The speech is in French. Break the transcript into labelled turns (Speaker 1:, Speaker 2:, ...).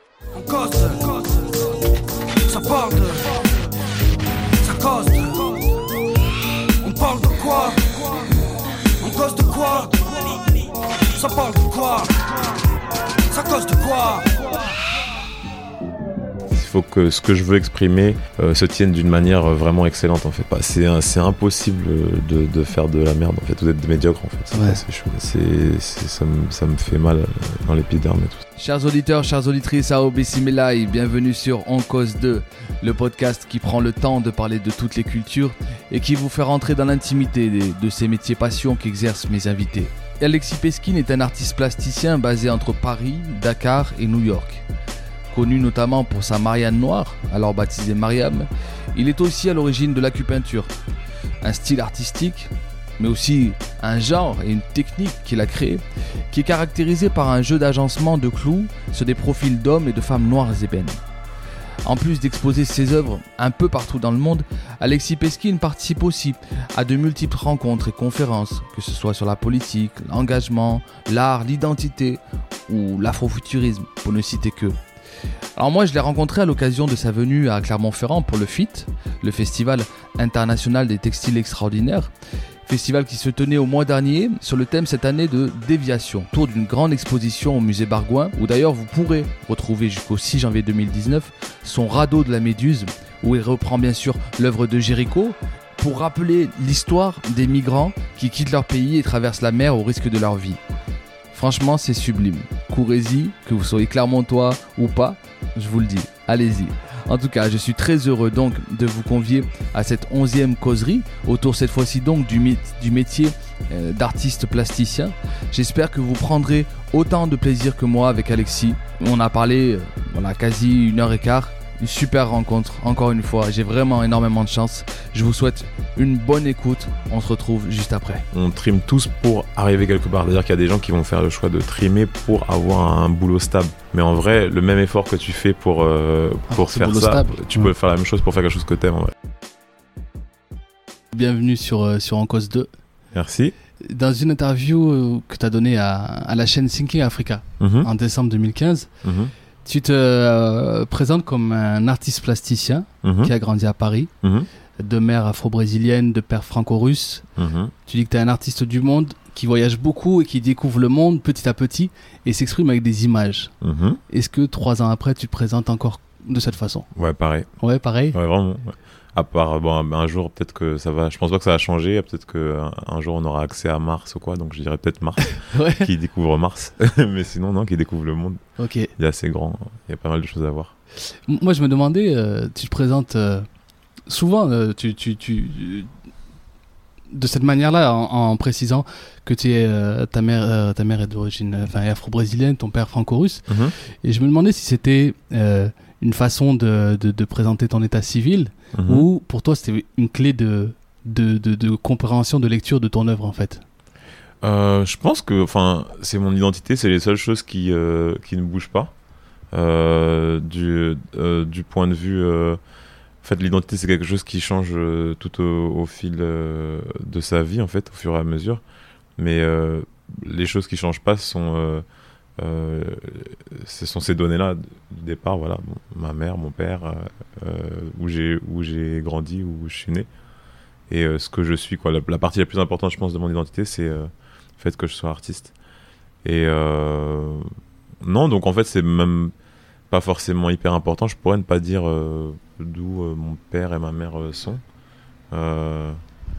Speaker 1: On cause, ça parle de, ça cause de, on parle de quoi? On cause de quoi? Ça parle de quoi? Ça cause de quoi?
Speaker 2: Faut que ce que je veux exprimer euh, se tienne d'une manière euh, vraiment excellente en fait. Bah, C'est un- c'est impossible euh, de, de faire de la merde en fait, ou d'être médiocre en fait. C'est
Speaker 3: Ouais.
Speaker 2: c'est chaud. C'est- c'est- ça, me, ça me fait mal dans l'épiderme et tout.
Speaker 3: Chers auditeurs, chères auditrices, Aobe Similai, bienvenue sur En Cause 2, le podcast qui prend le temps de parler de toutes les cultures et qui vous fait rentrer dans l'intimité des- de ces métiers passion qu'exercent mes invités. Alexis Peskin est un artiste plasticien basé entre Paris, Dakar et New York. Connu notamment pour sa Marianne noire, alors baptisée Mariam, il est aussi à l'origine de l'acupuncture. Un style artistique, mais aussi un genre et une technique qu'il a créé qui est caractérisé par un jeu d'agencement de clous sur des profils d'hommes et de femmes noires ébènes. En plus d'exposer ses œuvres un peu partout dans le monde, Alexis Peskin participe aussi à de multiples rencontres et conférences, que ce soit sur la politique, l'engagement, l'art, l'identité ou l'afrofuturisme, pour ne citer que. Alors moi je l'ai rencontré à l'occasion de sa venue à Clermont-Ferrand pour le FIT, le Festival international des textiles extraordinaires, festival qui se tenait au mois dernier sur le thème cette année de déviation, autour d'une grande exposition au musée Bargoin, où d'ailleurs vous pourrez retrouver jusqu'au 6 janvier 2019 son radeau de la Méduse, où il reprend bien sûr l'œuvre de Géricault, pour rappeler l'histoire des migrants qui quittent leur pays et traversent la mer au risque de leur vie. Franchement, c'est sublime. Courez-y, que vous soyez clermontois ou pas, je vous le dis, allez-y. En tout cas, je suis très heureux donc de vous convier à cette onzième causerie, autour cette fois-ci donc du, du métier euh, d'artiste plasticien. J'espère que vous prendrez autant de plaisir que moi avec Alexis. On a parlé, euh, voilà, quasi une heure et quart. Une super rencontre, encore une fois. J'ai vraiment énormément de chance. Je vous souhaite une bonne écoute. On se retrouve juste après.
Speaker 2: On trime tous pour arriver quelque part. C'est-à-dire qu'il y a des gens qui vont faire le choix de trimer pour avoir un boulot stable. Mais en vrai, le même effort que tu fais pour, euh, pour
Speaker 3: ce
Speaker 2: faire ça,
Speaker 3: stable.
Speaker 2: tu
Speaker 3: Ouais.
Speaker 2: peux faire la même chose pour faire quelque chose que t'aimes en vrai.
Speaker 3: Bienvenue sur, euh, sur En Cause 2.
Speaker 2: Merci.
Speaker 3: Dans une interview euh, que tu as donnée à, à la chaîne Thinking Africa
Speaker 2: Mhm,
Speaker 3: en décembre 2015,
Speaker 2: mhm,
Speaker 3: tu te euh, présentes comme un artiste plasticien
Speaker 2: mhm,
Speaker 3: qui a grandi à Paris,
Speaker 2: mhm,
Speaker 3: de mère afro-brésilienne, de père franco-russe.
Speaker 2: mhm.
Speaker 3: Tu dis que tu es un artiste du monde qui voyage beaucoup et qui découvre le monde petit à petit et s'exprime avec des images. Est-ce que trois ans après, tu te présentes encore de cette façon?
Speaker 2: Ouais, pareil.
Speaker 3: Ouais, pareil?
Speaker 2: Ouais, vraiment. ouais. À part, bon, un- jour, peut-être que ça va. Je pense pas que ça va changer. Peut-être qu'un un jour, on aura accès à Mars ou quoi. Donc, je dirais peut-être Mars,
Speaker 3: Ouais.
Speaker 2: qui découvre Mars. Mais sinon, non, qui découvre le monde.
Speaker 3: Ok.
Speaker 2: Il est assez grand. Il y a pas mal de choses à voir.
Speaker 3: Moi, je me demandais, euh, tu te présentes euh, souvent, euh, tu, tu, tu- de cette manière-là, en, en précisant que tu es, ta, mère, ta mère est d'origine afro-brésilienne, ton père franco-russe.
Speaker 2: Mhm.
Speaker 3: Et je me demandais si c'était une façon de, de, de présenter ton état civil
Speaker 2: Mhm.
Speaker 3: ou pour toi c'était une clé de, de, de, compréhension, de lecture de ton œuvre en fait.
Speaker 2: Euh, je pense que, enfin, c'est mon identité, c'est les seules choses qui, euh, qui ne bougent pas. Euh, du, du point de vue, en fait, l'identité, c'est quelque chose qui change tout au, au fil de sa vie, en fait, au fur et à mesure. Mais les choses qui changent pas sont, euh, ce sont ces données-là du départ, voilà, ma mère, mon père, euh, euh, où j'ai où j'ai grandi, où je suis né, et ce que je suis, quoi. La, la partie la plus importante, je pense, de mon identité, c'est le fait que je sois artiste. Et non, donc en fait, c'est même pas forcément hyper important. Je pourrais ne pas dire d'où mon père et ma mère sont.